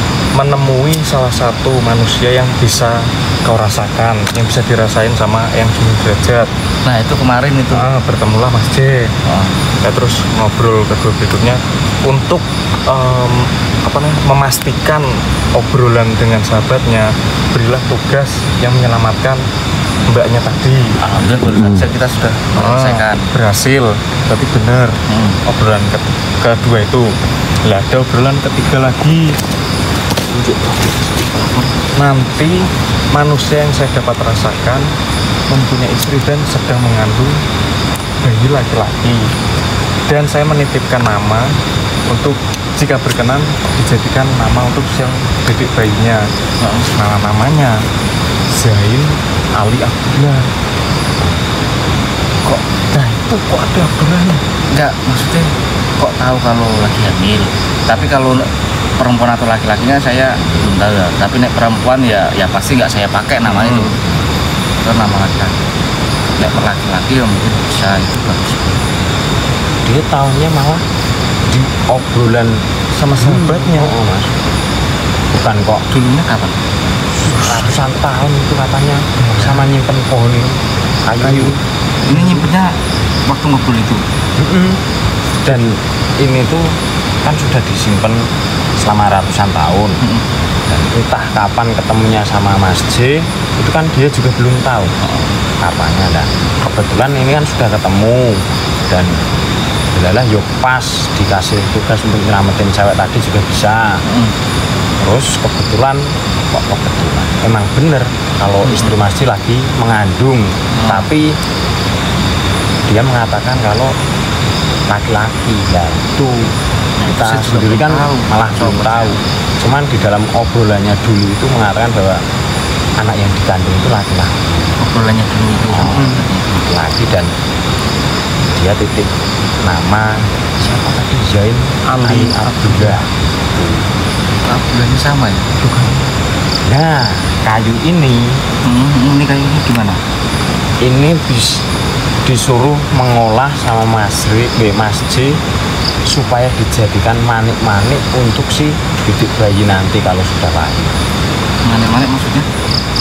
menemui salah satu manusia yang bisa kau rasakan, yang bisa dirasain sama yang Junjung Derajat. Nah itu kemarin itu. Ah, bertemulah Mas J. Oh, Ya, terus ngobrol kedua berikutnya untuk em, apa namanya memastikan obrolan dengan sahabatnya berilah tugas yang menyelamatkan mbaknya tadi Alhamdulillah baru saja kita sudah menyelesaikan. Ah, berhasil tapi benar Hmm. obrolan ke- kedua itu lah ada obrolan ketiga lagi nanti manusia yang saya dapat rasakan mempunyai istri dan sedang mengandung bayi laki-laki. Dan saya menitipkan nama untuk jika berkenan dijadikan nama untuk yang dedek bayinya. Nama namanya Zain Ali Abdullah. Kok nah itu kok ada Abdullahnya Enggak, maksudnya kok tahu kalau lagi hamil. Tapi kalau perempuan atau laki-lakinya saya belum tahu ya. Tapi nek perempuan ya ya pasti nggak saya pakai nama itu. Itu nama laki-laki. Nek laki-laki ya mungkin bisa itu bagus. dia tahunya malah di obrolan sama sahabatnya Oh, Mas. Bukan kok Dulunya kapan? ratusan tahun itu katanya sama nyimpen pohon ini kayu. Ini nyimpennya waktu ngobrol itu. Mm-mm. Dan ini tuh kan sudah disimpan selama ratusan tahun. Mm-mm. Dan entah kapan ketemunya sama Mas J, itu kan dia juga belum tahu kapannya. Nah, kebetulan ini kan sudah ketemu dan delalah yo pas dikasih tugas untuk nyelamatin cewek tadi juga bisa Mm. terus kebetulan kok kebetulan emang bener kalau istri Masji lagi mengandung. Tapi dia mengatakan kalau laki-laki ya itu kita saya juga sendiri kan tahu. malah belum tahu. Cuman di dalam obrolannya dulu itu mengatakan bahwa anak yang dikandung itu laki-laki. Obrolannya dulu itu. Sama Hmm. katanya. laki dan dia titip nama siapa tadi? Zain Ali Abdullah. Obrolannya sama ya nah kayu ini Hmm, ini kayaknya gimana ini bis disuruh mengolah sama Mas Ri, eh, Mas J supaya dijadikan manik-manik untuk si bibit bayi nanti kalau sudah lahir. manik-manik maksudnya